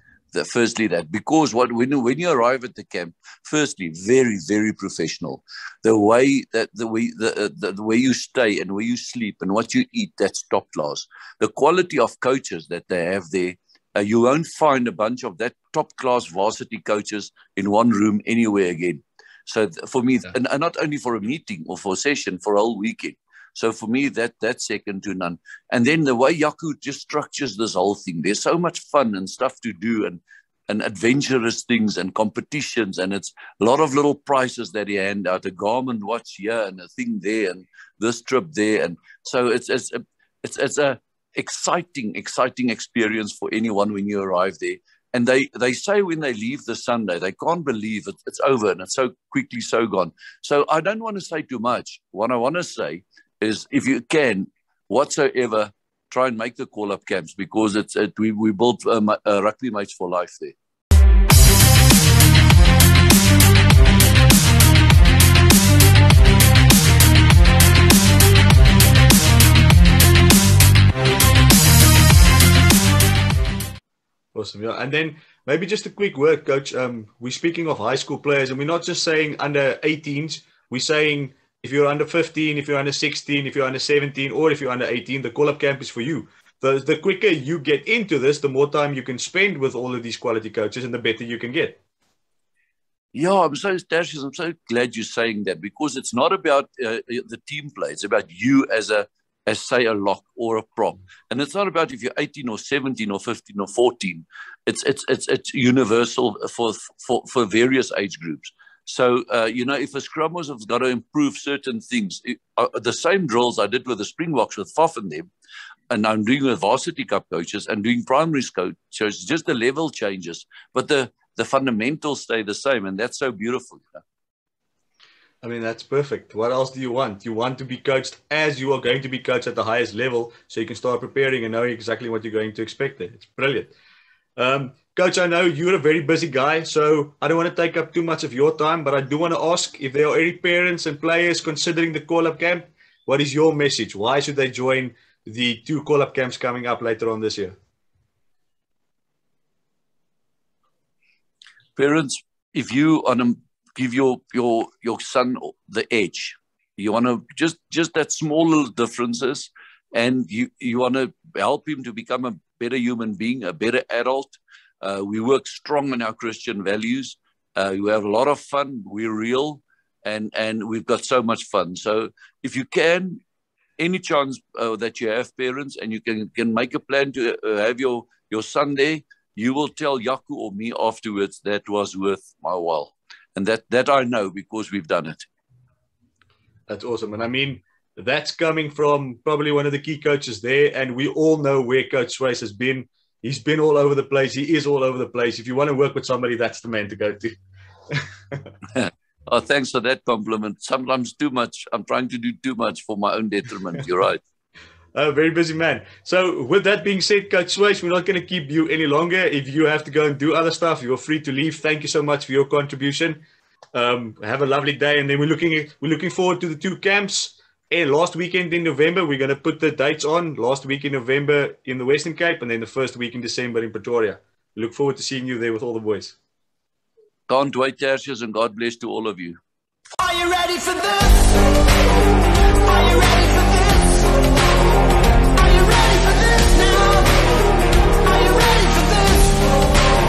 The, firstly, that because what when when you arrive at the camp, firstly, very very professional. The way that the way the, the, the way you stay and where you sleep and what you eat, that's top class. The quality of coaches that they have there, uh, you won't find a bunch of that top class varsity coaches in one room anywhere again. So for me, yeah. and, and, not only for a meeting or for a session, for a whole weekend. So for me, that that's second to none. And then the way Jaco just structures this whole thing, there's so much fun and stuff to do and and adventurous things and competitions and it's a lot of little prizes that he hand out a Garmin watch here and a thing there and this trip there and so it's it's a, it's it's a exciting exciting experience for anyone when you arrive there and they they say when they leave the Sunday, they can't believe it, it's over and it's so quickly so gone. So I don't want to say too much. What I want to say is, if you can, whatsoever, try and make the call up camps because it's it, we we built uh, uh, rugby mates for life there. Awesome, yeah. And then maybe just a quick word, coach. Um, we're speaking of high school players, and we're not just saying under 18s. We're saying if you're under 15, if you're under 16, if you're under 17, or if you're under 18, the call-up camp is for you. The, the quicker you get into this, the more time you can spend with all of these quality coaches, and the better you can get. Yeah, I'm so Tertius, I'm so glad you're saying that because it's not about uh, the team play. It's about you as a as say a lock or a prop. And it's not about if you're 18 or 17 or 15 or 14. It's it's it's it's universal for for for various age groups. So uh, you know, if a scrummers have got to improve certain things, it, uh, the same drills I did with the Springboks with Faf and them, and I'm doing with varsity cup coaches and doing primary coaches, just the level changes, but the the fundamentals stay the same, and that's so beautiful. You know? I mean, that's perfect. What else do you want? You want to be coached as you are going to be coached at the highest level so you can start preparing and knowing exactly what you're going to expect there. It's brilliant. Um, Coach, I know you're a very busy guy, so I don't want to take up too much of your time, but I do want to ask if there are any parents and players considering the call up camp, what is your message? Why should they join the two call up camps coming up later on this year? Parents, if you on a give your your your son the edge. You want to just just that small little differences, and you you want to help him to become a better human being, a better adult. Uh, we work strong on our Christian values. Uh, we have a lot of fun. We're real, and and we've got so much fun. So if you can, any chance uh, that you have parents and you can can make a plan to uh, have your your Sunday, you will tell Jaco or me afterwards that was worth my while and that that I know because we've done it. That's awesome, and I mean that's coming from probably one of the key coaches there, and we all know where Coach Swys has been. He's been all over the place. He is all over the place. If you want to work with somebody, that's the man to go to. oh, thanks for that compliment. Sometimes too much. I'm trying to do too much for my own detriment. You're right. A very busy man. So, with that being said, Coach Swys, we're not going to keep you any longer. If you have to go and do other stuff, you're free to leave. Thank you so much for your contribution. Um, have a lovely day, and then we're looking we're looking forward to the two camps. And last weekend in November, we're going to put the dates on. Last week in November in the Western Cape, and then the first week in December in Pretoria. Look forward to seeing you there with all the boys. Can't wait, Tertius, and God bless to all of you. Are you ready for this? Are you ready for